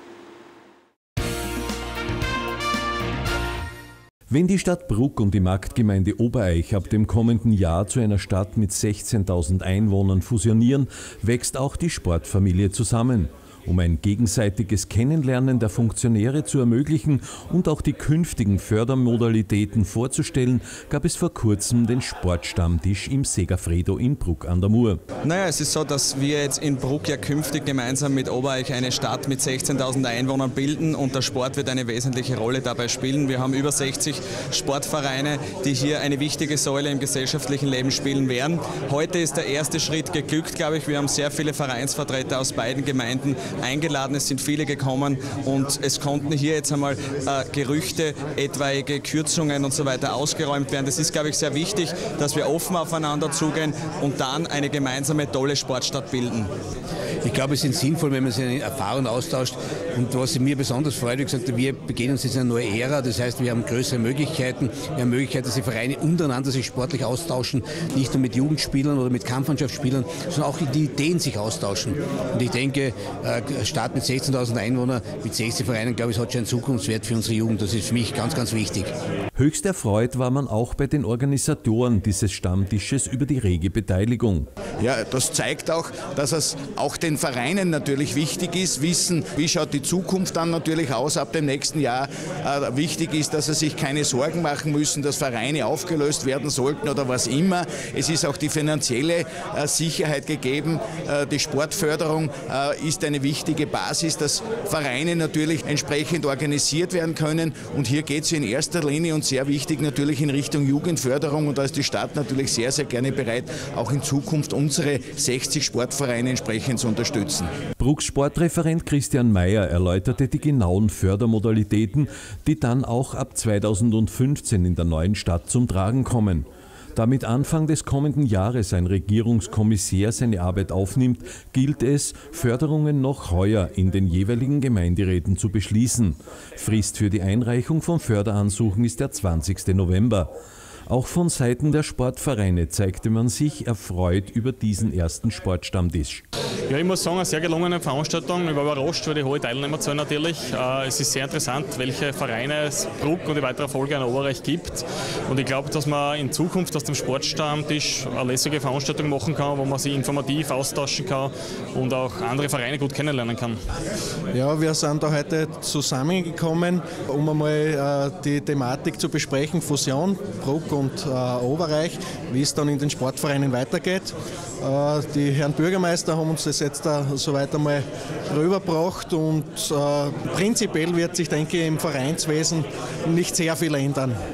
Wenn die Stadt Bruck und die Marktgemeinde Obereich ab dem kommenden Jahr zu einer Stadt mit 16.000 Einwohnern fusionieren, wächst auch die Sportfamilie zusammen. Um ein gegenseitiges Kennenlernen der Funktionäre zu ermöglichen und auch die künftigen Fördermodalitäten vorzustellen, gab es vor kurzem den Sportstammtisch im Segafredo in Bruck an der Mur. Naja, es ist so, dass wir jetzt in Bruck ja künftig gemeinsam mit Obereich eine Stadt mit 16.000 Einwohnern bilden und der Sport wird eine wesentliche Rolle dabei spielen. Wir haben über 60 Sportvereine, die hier eine wichtige Säule im gesellschaftlichen Leben spielen werden. Heute ist der erste Schritt geglückt, glaube ich. Wir haben sehr viele Vereinsvertreter aus beiden Gemeinden eingeladen. Es sind viele gekommen und es konnten hier jetzt einmal äh, Gerüchte, etwaige Kürzungen und so weiter ausgeräumt werden. Das ist, glaube ich, sehr wichtig, dass wir offen aufeinander zugehen und dann eine gemeinsame tolle Sportstadt bilden. Ich glaube, es ist sinnvoll, wenn man seine Erfahrungen austauscht. Und was mir besonders freut, wie gesagt, wir beginnen uns jetzt eine neue Ära. Das heißt, wir haben größere Möglichkeiten. Wir haben Möglichkeiten, dass die Vereine untereinander sich sportlich austauschen. Nicht nur mit Jugendspielern oder mit Kampfmannschaftsspielern, sondern auch die Ideen sich austauschen. Und ich denke, äh, Stadt mit 16.000 Einwohnern, mit 60 Vereinen, glaube ich, hat schon einen Zukunftswert für unsere Jugend. Das ist für mich ganz, ganz wichtig. Höchst erfreut war man auch bei den Organisatoren dieses Stammtisches über die rege Beteiligung. Ja, das zeigt auch, dass es auch den Vereinen natürlich wichtig ist, wissen, wie schaut die Zukunft dann natürlich aus ab dem nächsten Jahr. Äh, wichtig ist, dass sie sich keine Sorgen machen müssen, dass Vereine aufgelöst werden sollten oder was immer. Es ist auch die finanzielle äh, Sicherheit gegeben. Äh, die Sportförderung äh, ist eine wichtige Basis, dass Vereine natürlich entsprechend organisiert werden können. Und hier geht es in erster Linie und sehr wichtig natürlich in Richtung Jugendförderung. Und da ist die Stadt natürlich sehr, sehr gerne bereit, auch in Zukunft unsere 60 Sportvereine entsprechend zu unterstützen. Brucks Sportreferent Christian Mayer erläuterte die genauen Fördermodalitäten, die dann auch ab 2015 in der neuen Stadt zum Tragen kommen. Damit Anfang des kommenden Jahres ein Regierungskommissär seine Arbeit aufnimmt, gilt es, Förderungen noch heuer in den jeweiligen Gemeinderäten zu beschließen. Frist für die Einreichung von Förderansuchen ist der 20. November. Auch von Seiten der Sportvereine zeigte man sich erfreut über diesen ersten Sportstammtisch. Ja, ich muss sagen, eine sehr gelungene Veranstaltung. Ich war überrascht über die hohe Teilnehmerzahl natürlich. Äh, es ist sehr interessant, welche Vereine es Bruck und die weitere Folge an Oberreich gibt. Und ich glaube, dass man in Zukunft aus dem Sportstammtisch eine lässige Veranstaltung machen kann, wo man sich informativ austauschen kann und auch andere Vereine gut kennenlernen kann. Ja, wir sind da heute zusammengekommen, um einmal äh, die Thematik zu besprechen, Fusion, Bruck und äh, Oberreich, wie es dann in den Sportvereinen weitergeht. Äh, die Herren Bürgermeister haben uns das jetzt da soweit einmal rübergebracht und äh, prinzipiell wird sich, denke ich, im Vereinswesen nicht sehr viel ändern.